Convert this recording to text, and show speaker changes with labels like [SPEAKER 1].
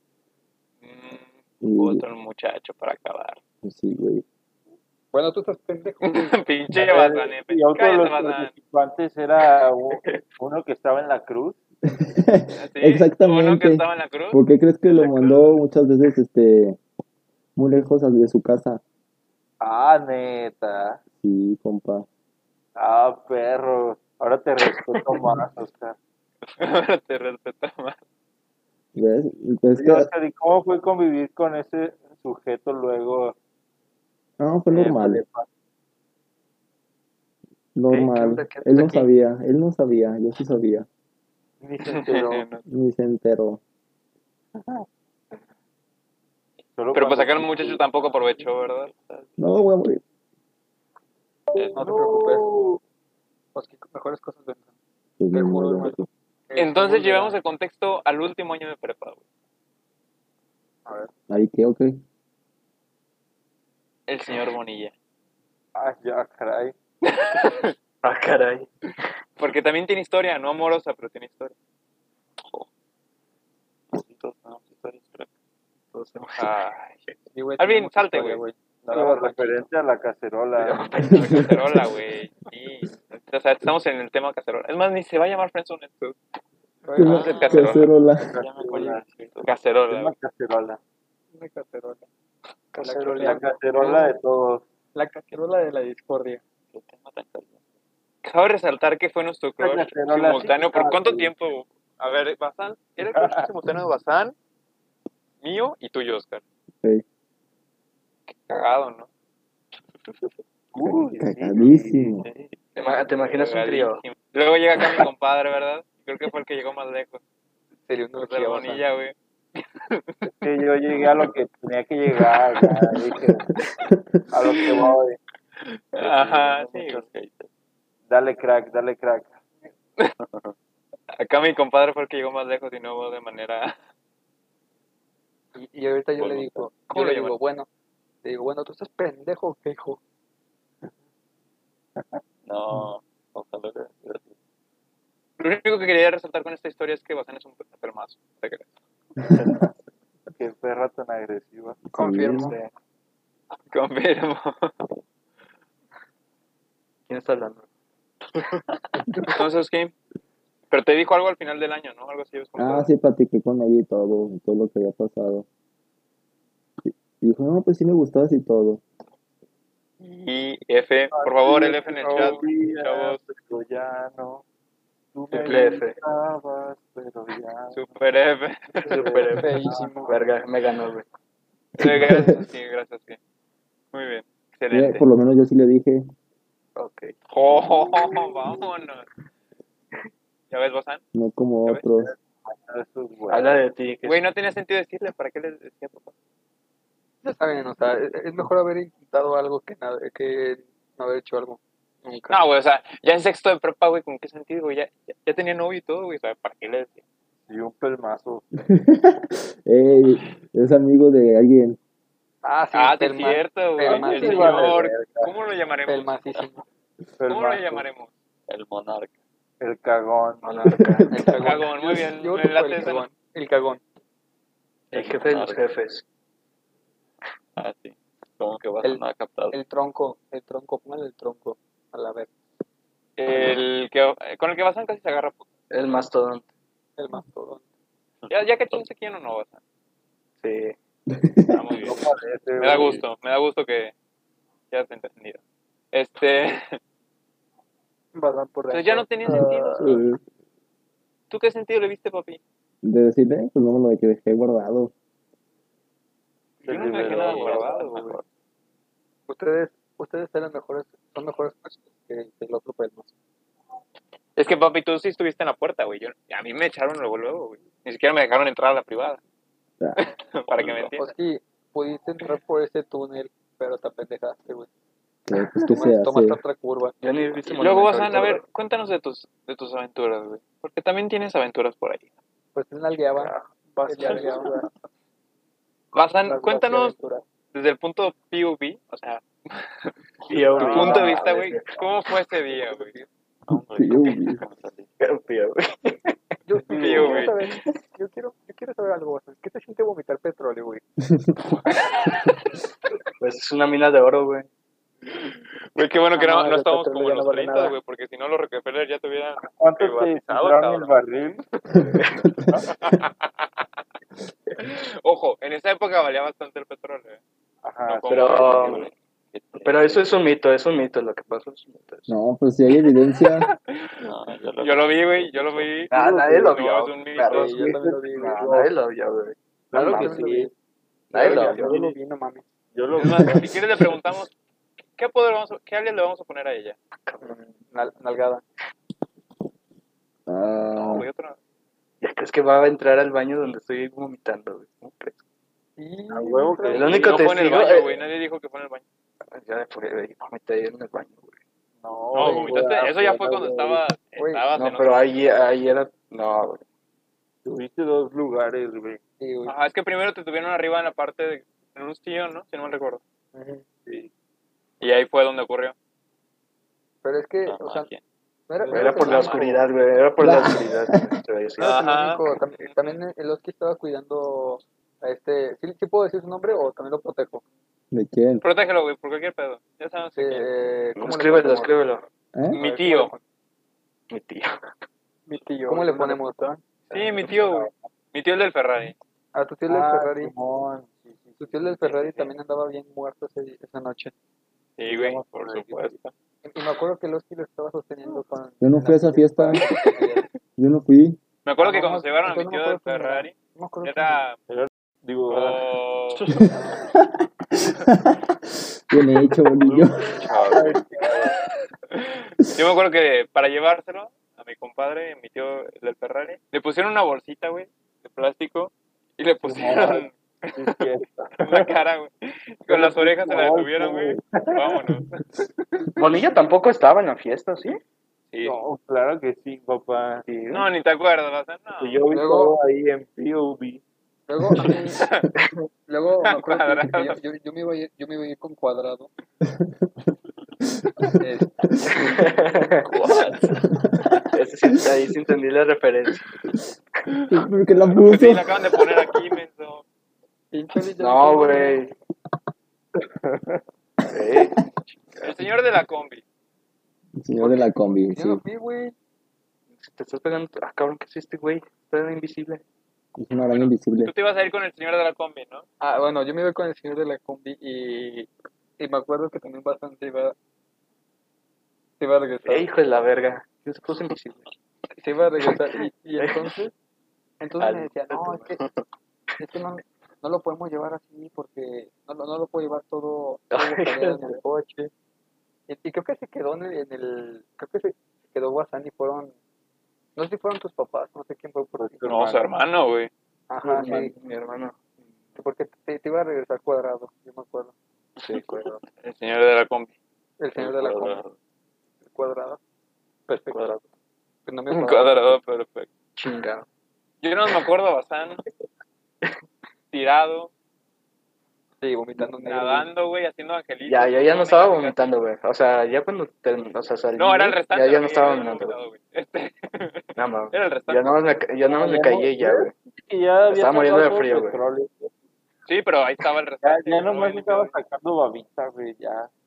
[SPEAKER 1] mm,
[SPEAKER 2] Y
[SPEAKER 1] Puto el muchacho para acabar.
[SPEAKER 2] pues sí, güey.
[SPEAKER 3] Bueno, tú estás pendejo.
[SPEAKER 1] Pinche Bazán, eh.
[SPEAKER 4] Y otro
[SPEAKER 1] Cállate,
[SPEAKER 4] de los
[SPEAKER 1] Bazán.
[SPEAKER 4] participantes era u- uno que estaba en la cruz.
[SPEAKER 1] Sí, Uno que
[SPEAKER 2] Exactamente.
[SPEAKER 1] estaba en la cruz.
[SPEAKER 2] ¿Por qué crees que lo mandó muchas veces este muy lejos de su casa?
[SPEAKER 4] Ah, neta.
[SPEAKER 2] Sí, compa.
[SPEAKER 4] Ah, perro. Ahora te respeto más, Oscar.
[SPEAKER 1] Ahora te respeto más.
[SPEAKER 2] ¿Ves? Entonces,
[SPEAKER 4] Oye,
[SPEAKER 2] que-
[SPEAKER 4] Oscar, ¿y cómo fue convivir con ese sujeto luego?
[SPEAKER 2] No, fue
[SPEAKER 4] Eh,
[SPEAKER 2] normal. Normal.
[SPEAKER 5] onda? ¿Qué
[SPEAKER 2] Él no
[SPEAKER 5] onda aquí?
[SPEAKER 2] sabía, él no sabía, yo sí sabía.
[SPEAKER 4] Ni se
[SPEAKER 5] Este,
[SPEAKER 4] enteró.
[SPEAKER 2] Ni se enteró.
[SPEAKER 4] Solo
[SPEAKER 1] Pero pues
[SPEAKER 4] cuando-
[SPEAKER 1] acá el muchacho tampoco aprovechó, ¿verdad?
[SPEAKER 2] No, voy a morir.
[SPEAKER 3] No te preocupes. Pues que mejores cosas vendrán.
[SPEAKER 2] Pues, ni
[SPEAKER 3] Te juro,
[SPEAKER 2] modo.
[SPEAKER 3] hermano.
[SPEAKER 1] Entonces llevamos el contexto al último año de prepa, güey.
[SPEAKER 2] Ahí qué, ok.
[SPEAKER 1] El señor Bonilla.
[SPEAKER 4] Ah, ya, caray.
[SPEAKER 5] Ah, caray.
[SPEAKER 1] Porque también tiene historia, no amorosa, pero tiene historia.
[SPEAKER 6] Entonces, no, historias, creo.
[SPEAKER 1] Ay,
[SPEAKER 3] Sí, güey,
[SPEAKER 1] Alvin,
[SPEAKER 3] tenemos
[SPEAKER 1] salte,
[SPEAKER 3] historia,
[SPEAKER 1] güey.
[SPEAKER 4] No, referente a la cacerola.
[SPEAKER 1] la cacerola, güey. Sí. O sea, estamos en el tema cacerola. Es más, ni se va a llamar Friendzone. esto.
[SPEAKER 3] güey.
[SPEAKER 2] Una
[SPEAKER 1] es cacerola.
[SPEAKER 2] cacerola.
[SPEAKER 6] Ya me acuerdo de escrito.
[SPEAKER 1] Cacerola,
[SPEAKER 4] La
[SPEAKER 1] güey.
[SPEAKER 4] cacerola.
[SPEAKER 3] Una cacerola.
[SPEAKER 4] La cacerola de todos.
[SPEAKER 3] La cacerola de la discordia.
[SPEAKER 6] Qué tema tan caliente.
[SPEAKER 1] Cabe resaltar que fue nuestro
[SPEAKER 4] La
[SPEAKER 1] crush
[SPEAKER 4] cacerola,
[SPEAKER 1] simultáneo.
[SPEAKER 4] sí,
[SPEAKER 1] ¿Por
[SPEAKER 4] ah,
[SPEAKER 1] cuánto
[SPEAKER 4] sí.
[SPEAKER 1] tiempo? A ver, Bazán. Era el crush simultáneo de Bazán, mío y tuyo, Oscar.
[SPEAKER 2] Sí.
[SPEAKER 1] Qué cagado, ¿no?
[SPEAKER 6] Uy,
[SPEAKER 2] Cagadísimo.
[SPEAKER 6] sí, sí.
[SPEAKER 5] Te ima- te imaginas un trío.
[SPEAKER 1] Cagadísimo. Luego llega acá mi compadre, ¿verdad? Creo que fue el que llegó más lejos.
[SPEAKER 3] Sería una
[SPEAKER 1] El señor Bonilla, güey.
[SPEAKER 4] que yo llegué a lo que tenía que llegar, ya, dije, a lo que voy.
[SPEAKER 1] Ajá, sí.
[SPEAKER 6] Muchos haters.
[SPEAKER 4] Dale crack, dale crack.
[SPEAKER 1] Acá mi compadre fue el que llegó más lejos y no de manera...
[SPEAKER 3] Y, y ahorita yo le
[SPEAKER 6] Bueno,
[SPEAKER 3] digo,
[SPEAKER 1] ¿cómo
[SPEAKER 3] yo
[SPEAKER 1] lo
[SPEAKER 3] le digo,
[SPEAKER 1] llaman?
[SPEAKER 3] bueno, le digo, bueno, tú estás pendejo, o qué, hijo.
[SPEAKER 6] No, ojalá que hubiera sido.
[SPEAKER 1] Lo único que quería resaltar con esta historia es que Bazán es un permazo. ¿te crees?
[SPEAKER 4] Qué perra tan agresiva.
[SPEAKER 3] Confirmo.
[SPEAKER 2] Sí.
[SPEAKER 1] Confirmo.
[SPEAKER 5] ¿Quién está hablando?
[SPEAKER 1] Entonces, ¿qué? Pero te dijo algo al final del año, ¿no? Algo así. ¿ves? Como
[SPEAKER 2] Ah, sí, platiqué con ella y todo, y todo lo que había pasado. Y dijo, no, pues sí me gustabas y todo.
[SPEAKER 1] Y F, por favor, el F en el chat. chavos.
[SPEAKER 4] Pero ya no. Tú me
[SPEAKER 1] E.
[SPEAKER 5] Triple F.
[SPEAKER 4] gustabas, pero ya.
[SPEAKER 1] Super F.
[SPEAKER 5] Súper
[SPEAKER 3] Feísimo.
[SPEAKER 4] Ah,
[SPEAKER 5] Verga, me ganó, güey.
[SPEAKER 1] Sí, Gracias, sí, gracias, sí. Muy bien.
[SPEAKER 2] Mira,
[SPEAKER 1] Excelente.
[SPEAKER 2] por lo menos yo sí le dije,
[SPEAKER 5] Ok.
[SPEAKER 1] Oh, vámonos. ¿Ya ves, Bozán?
[SPEAKER 2] no como
[SPEAKER 1] ¿Ya ves?
[SPEAKER 2] otros.
[SPEAKER 5] Habla de ti. Que
[SPEAKER 1] Güey, no tenía sentido decirle, ¿para qué le decía papá?
[SPEAKER 3] Ya saben, o sea, e-, es es mejor haber intentado algo que, nada, que no haber hecho algo. Nunca.
[SPEAKER 1] No, güey, o sea, ya en sexto de prepa, güey, ¿con qué sentido, güey? Ya, ya, ya tenía novio y todo, güey, o sea, ¿para qué le decía?
[SPEAKER 4] Y un pelmazo.
[SPEAKER 2] Ey, es amigo de alguien.
[SPEAKER 3] Ah, sí,
[SPEAKER 1] ah, sí, es
[SPEAKER 3] pelma-
[SPEAKER 1] cierto, güey.
[SPEAKER 3] Pelma-
[SPEAKER 1] El
[SPEAKER 3] Pelma-
[SPEAKER 1] señor, ¿cómo lo llamaremos?
[SPEAKER 3] pelmacísimo.
[SPEAKER 1] ¿Cómo lo
[SPEAKER 4] pelmazo,
[SPEAKER 1] llamaremos?
[SPEAKER 6] El monarca.
[SPEAKER 4] El cagón.
[SPEAKER 3] El cagón.
[SPEAKER 1] Cagón, muy bien.
[SPEAKER 3] Yo
[SPEAKER 1] Me
[SPEAKER 3] voto por
[SPEAKER 1] late
[SPEAKER 3] el
[SPEAKER 1] esa-
[SPEAKER 3] cagón. El cagón.
[SPEAKER 5] El jefe de los jefes.
[SPEAKER 6] Ah, sí. Como que va a
[SPEAKER 3] El-
[SPEAKER 6] sonar captado.
[SPEAKER 3] El tronco. El tronco. Póngale el tronco. A la vez.
[SPEAKER 1] El que, con el que Bazán casi se agarra. puto.
[SPEAKER 5] El mastodonte.
[SPEAKER 3] El mastodón.
[SPEAKER 1] Ya, ya que chinse quién o no, Bazán.
[SPEAKER 5] Sí.
[SPEAKER 1] Está muy bien. Me da gusto, me da gusto que ya te he entendido. Este,
[SPEAKER 7] Bazán por
[SPEAKER 1] entonces ya no tenía sentido.
[SPEAKER 2] Eh,
[SPEAKER 1] ¿Tú qué sentido le viste, papi?
[SPEAKER 2] De decirle, pues no me lo que dejé guardado.
[SPEAKER 1] Yo no me dejé nada guardado, güey.
[SPEAKER 3] Ustedes, ustedes eran mejores, son mejores personas que, que el otro pelmazo.
[SPEAKER 1] Es que, papi, tú sí estuviste en la puerta, güey. Yo, a mí me echaron luego, luego, güey. Ni siquiera me dejaron entrar a la privada. Para que me
[SPEAKER 3] Pues
[SPEAKER 1] entiendas.
[SPEAKER 3] sí, pudiste entrar por ese túnel, pero te pendejaste, güey.
[SPEAKER 2] Que, pues, ¿qué se
[SPEAKER 3] Tomaste, tomaste
[SPEAKER 2] hace?
[SPEAKER 3] otra curva.
[SPEAKER 5] Ya ni viste
[SPEAKER 1] Luego,
[SPEAKER 5] monumento
[SPEAKER 1] Bazán,
[SPEAKER 5] ahorita,
[SPEAKER 1] a ver,
[SPEAKER 5] ¿verdad?
[SPEAKER 1] cuéntanos de tus, de tus aventuras, güey. Porque también tienes aventuras por ahí.
[SPEAKER 3] Pues él nalgueaba. Él nalgueaba.
[SPEAKER 1] Bazán,
[SPEAKER 3] Las- las
[SPEAKER 1] cuéntanos
[SPEAKER 3] aventuras.
[SPEAKER 1] desde el punto POV, o sea,
[SPEAKER 5] Y a
[SPEAKER 1] tu
[SPEAKER 5] un-
[SPEAKER 1] punto de
[SPEAKER 5] ah,
[SPEAKER 1] vista, güey. ¿Cómo fue ese día, güey?
[SPEAKER 6] No,
[SPEAKER 2] Sí,
[SPEAKER 6] güey,
[SPEAKER 2] yo,
[SPEAKER 6] no,
[SPEAKER 2] güey.
[SPEAKER 6] nunca me salí.
[SPEAKER 5] qué feo, güey.
[SPEAKER 3] Yo, yo quiero
[SPEAKER 1] güey.
[SPEAKER 3] saber, yo quiero, yo quiero saber algo, Bazán. ¿Qué se siente vomitar petróleo, güey?
[SPEAKER 5] Pues es una mina de oro, güey.
[SPEAKER 1] Güey, qué bueno que
[SPEAKER 3] Ah,
[SPEAKER 1] no,
[SPEAKER 3] no,
[SPEAKER 1] no
[SPEAKER 3] el
[SPEAKER 1] estamos
[SPEAKER 3] petróleo
[SPEAKER 1] como
[SPEAKER 3] ya
[SPEAKER 1] en
[SPEAKER 3] no
[SPEAKER 1] los
[SPEAKER 3] vale
[SPEAKER 1] 30,
[SPEAKER 3] nada.
[SPEAKER 1] güey, porque si no los Rockefeller ya te hubieran
[SPEAKER 4] ¿Cuántos te
[SPEAKER 1] privatizado,
[SPEAKER 4] entraron el
[SPEAKER 1] cabrón.
[SPEAKER 4] barril?
[SPEAKER 1] Ojo, en esa época valía bastante el petróleo. eh.
[SPEAKER 4] Ajá.
[SPEAKER 1] No como-
[SPEAKER 5] Pero, pero eso es un mito, es un mito. Lo que pasó es un mito. es-
[SPEAKER 2] No, pues si hay evidencia,
[SPEAKER 6] No, yo lo-
[SPEAKER 1] Yo lo vi, güey, yo lo vi.
[SPEAKER 5] Ah, nadie lo
[SPEAKER 1] No,
[SPEAKER 5] vio.
[SPEAKER 1] es un mito.
[SPEAKER 5] Carlos,
[SPEAKER 3] Sí, yo también lo vi, güey.
[SPEAKER 5] no, nadie lo vio, güey. No
[SPEAKER 3] Claro que
[SPEAKER 5] mames,
[SPEAKER 3] sí.
[SPEAKER 5] Nadie lo
[SPEAKER 3] Yo
[SPEAKER 5] vio.
[SPEAKER 3] no lo vi, no mames.
[SPEAKER 4] Yo lo
[SPEAKER 1] Es más, si quieres le preguntamos, ¿qué, poder vamos a- ¿qué alias le vamos a poner a ella?
[SPEAKER 3] Nal- nalgada.
[SPEAKER 1] No,
[SPEAKER 2] ah,
[SPEAKER 1] güey, otro.
[SPEAKER 5] Ya crees que va a entrar al baño donde estoy vomitando, güey. ¿Cómo crees?
[SPEAKER 3] Sí,
[SPEAKER 1] Ah,
[SPEAKER 4] A huevo que
[SPEAKER 5] El
[SPEAKER 4] sí.
[SPEAKER 5] único
[SPEAKER 1] no fue en el
[SPEAKER 5] testigo,
[SPEAKER 1] baño,
[SPEAKER 5] eh,
[SPEAKER 1] güey, nadie dijo que fue en el baño.
[SPEAKER 5] Ah, Ya me fui, güey, vomité ahí en el baño, güey.
[SPEAKER 4] No,
[SPEAKER 1] No,
[SPEAKER 4] güey.
[SPEAKER 1] vomitaste, eso ya fue cuando estaba,
[SPEAKER 3] Güey,
[SPEAKER 1] estabas en
[SPEAKER 5] No,
[SPEAKER 1] otro.
[SPEAKER 5] pero ahí, ahí era. No, güey.
[SPEAKER 4] Tuviste dos lugares, güey.
[SPEAKER 3] sí, güey.
[SPEAKER 1] Ajá, es que primero te tuvieron arriba en la parte, de, en un sillón, ¿no? Si no me recuerdo.
[SPEAKER 3] Ujú.
[SPEAKER 1] Y ahí fue donde ocurrió.
[SPEAKER 3] Pero es que,
[SPEAKER 6] no,
[SPEAKER 3] o sea,
[SPEAKER 6] aquí.
[SPEAKER 3] no era, no
[SPEAKER 5] Era por la
[SPEAKER 3] el único.
[SPEAKER 5] oscuridad, güey. Era por la oscuridad. güey, te voy a decir.
[SPEAKER 3] No era
[SPEAKER 1] Ajá.
[SPEAKER 3] el único. También, también el Oski estaba cuidando a este. ¿sí, sí puedo decir su nombre o también lo protejo?
[SPEAKER 2] ¿de quién?
[SPEAKER 1] Protégelo, güey, por cualquier pedo. Ya sabes
[SPEAKER 3] Sí,
[SPEAKER 1] quién.
[SPEAKER 3] eh, ¿cómo le
[SPEAKER 5] Escríbelo,
[SPEAKER 3] ponemos?
[SPEAKER 5] escríbelo.
[SPEAKER 2] ¿Eh?
[SPEAKER 1] Mi tío.
[SPEAKER 5] Mi tío.
[SPEAKER 7] Mi tío.
[SPEAKER 3] ¿Cómo le ponemos? ah?
[SPEAKER 1] Sí, mi tío, güey. Mi tío el del Ferrari.
[SPEAKER 3] A tu tío del Ferrari. Tu tío del Ferrari también andaba bien muerto ese- esa noche.
[SPEAKER 1] Sí, güey, por supuesto.
[SPEAKER 3] Y, y me acuerdo que el Oski lo estaba sosteniendo con.
[SPEAKER 2] Yo no fui a esa fiesta, yo no fui.
[SPEAKER 1] Me acuerdo
[SPEAKER 3] No,
[SPEAKER 1] que cuando
[SPEAKER 3] no,
[SPEAKER 1] se llevaron a mi
[SPEAKER 3] entonces
[SPEAKER 1] tío
[SPEAKER 3] no
[SPEAKER 1] del
[SPEAKER 3] me acuerdo quién
[SPEAKER 1] Ferrari,
[SPEAKER 3] No me acuerdo.
[SPEAKER 1] era...
[SPEAKER 4] Digo,
[SPEAKER 1] oh,
[SPEAKER 2] Bien hecho, bolillo.
[SPEAKER 1] Yo me acuerdo que para llevárselo a mi compadre, mi tío el del Ferrari, le pusieron una bolsita, güey, de plástico y le pusieron
[SPEAKER 4] sí, es fiesta.
[SPEAKER 1] la cara, güey. Con las orejas se la detuvieron, güey. Vámonos.
[SPEAKER 5] Bonilla tampoco estaba en la fiesta, ¿sí?
[SPEAKER 1] Sí.
[SPEAKER 4] No, claro que sí, papá.
[SPEAKER 5] Sí.
[SPEAKER 1] No, ni te acuerdas, o sea, no.
[SPEAKER 4] Que Pues yo vi
[SPEAKER 3] Luego-
[SPEAKER 4] todo ahí en POV.
[SPEAKER 3] Luego, a mí- luego me acuerdo que- que yo, yo, yo me iba a ir, yo me iba a ir con cuadrado. Este,
[SPEAKER 5] Ese sí, ahí sí entendí la referencia.
[SPEAKER 2] ¿Por qué la
[SPEAKER 1] Pues
[SPEAKER 2] puso?
[SPEAKER 1] sí, la acaban de poner aquí, menso.
[SPEAKER 3] pinche Luis, ya me
[SPEAKER 5] No,
[SPEAKER 3] tengo-
[SPEAKER 5] güey. Sí.
[SPEAKER 1] El señor de la combi.
[SPEAKER 2] El señor de la combi,
[SPEAKER 3] Yo
[SPEAKER 2] sí.
[SPEAKER 3] no fui, güey.
[SPEAKER 5] Si te estás pegando. Ah, cabrón, ¿qué es este, güey? Está invisible.
[SPEAKER 2] Es una araña invisible.
[SPEAKER 1] Tú te ibas a ir con el señor de la combi, ¿no?
[SPEAKER 3] Ah, bueno, yo me iba con el señor de la combi y, y me acuerdo que también bastante iba, se iba a regresar.
[SPEAKER 5] Eh, hijo de la verga. ¿Quién se puso invisible?
[SPEAKER 3] Se iba a regresar y, y entonces, entonces me decía, no, es que, es que no, no lo podemos llevar así porque no, lo- no lo puedo llevar todo, todo cargado en el coche. Y, y creo que se quedó en el, en el- creo que se se quedó Guasán y fueron, no sé si fueron tus papás, no sé quién fue por ti.
[SPEAKER 1] No, su hermano, güey.
[SPEAKER 3] Ajá, sí,
[SPEAKER 5] Mi hermano.
[SPEAKER 3] porque te, te iba a regresar cuadrado, yo me acuerdo.
[SPEAKER 1] El señor de la combi.
[SPEAKER 3] El señor de la compra, cuadrado. Perfecto.
[SPEAKER 8] Cuadrado.
[SPEAKER 3] Que No me
[SPEAKER 1] Un
[SPEAKER 3] acordaba.
[SPEAKER 1] cuadrado perfecto.
[SPEAKER 5] Chingado.
[SPEAKER 1] Yo no me acuerdo, Bazán. Tirado,
[SPEAKER 3] Sí, vomitando negro.
[SPEAKER 1] nadando, güey, haciendo angelitos.
[SPEAKER 5] Ya, yo ya no
[SPEAKER 1] Con
[SPEAKER 5] estaba
[SPEAKER 1] negras.
[SPEAKER 5] vomitando, güey. O sea, ya cuando terminó, o sea, salí.
[SPEAKER 1] No, era el restante.
[SPEAKER 5] Ya, ya no
[SPEAKER 1] güey,
[SPEAKER 5] estaba
[SPEAKER 1] yo
[SPEAKER 5] vomitando,
[SPEAKER 1] vomitado,
[SPEAKER 5] güey.
[SPEAKER 1] güey. Este,
[SPEAKER 5] No, mames.
[SPEAKER 1] Era el
[SPEAKER 5] Yo
[SPEAKER 1] restante.
[SPEAKER 5] nada más me, yo nada más me callé ya, güey.
[SPEAKER 4] Y ya
[SPEAKER 5] Estaba muriendo de frío, güey.
[SPEAKER 4] güey.
[SPEAKER 1] Sí, pero ahí estaba el
[SPEAKER 4] Ya,
[SPEAKER 1] restante.
[SPEAKER 4] ya
[SPEAKER 1] güey,
[SPEAKER 4] nomás
[SPEAKER 1] limpio.
[SPEAKER 4] estaba sacando babita, güey, ya.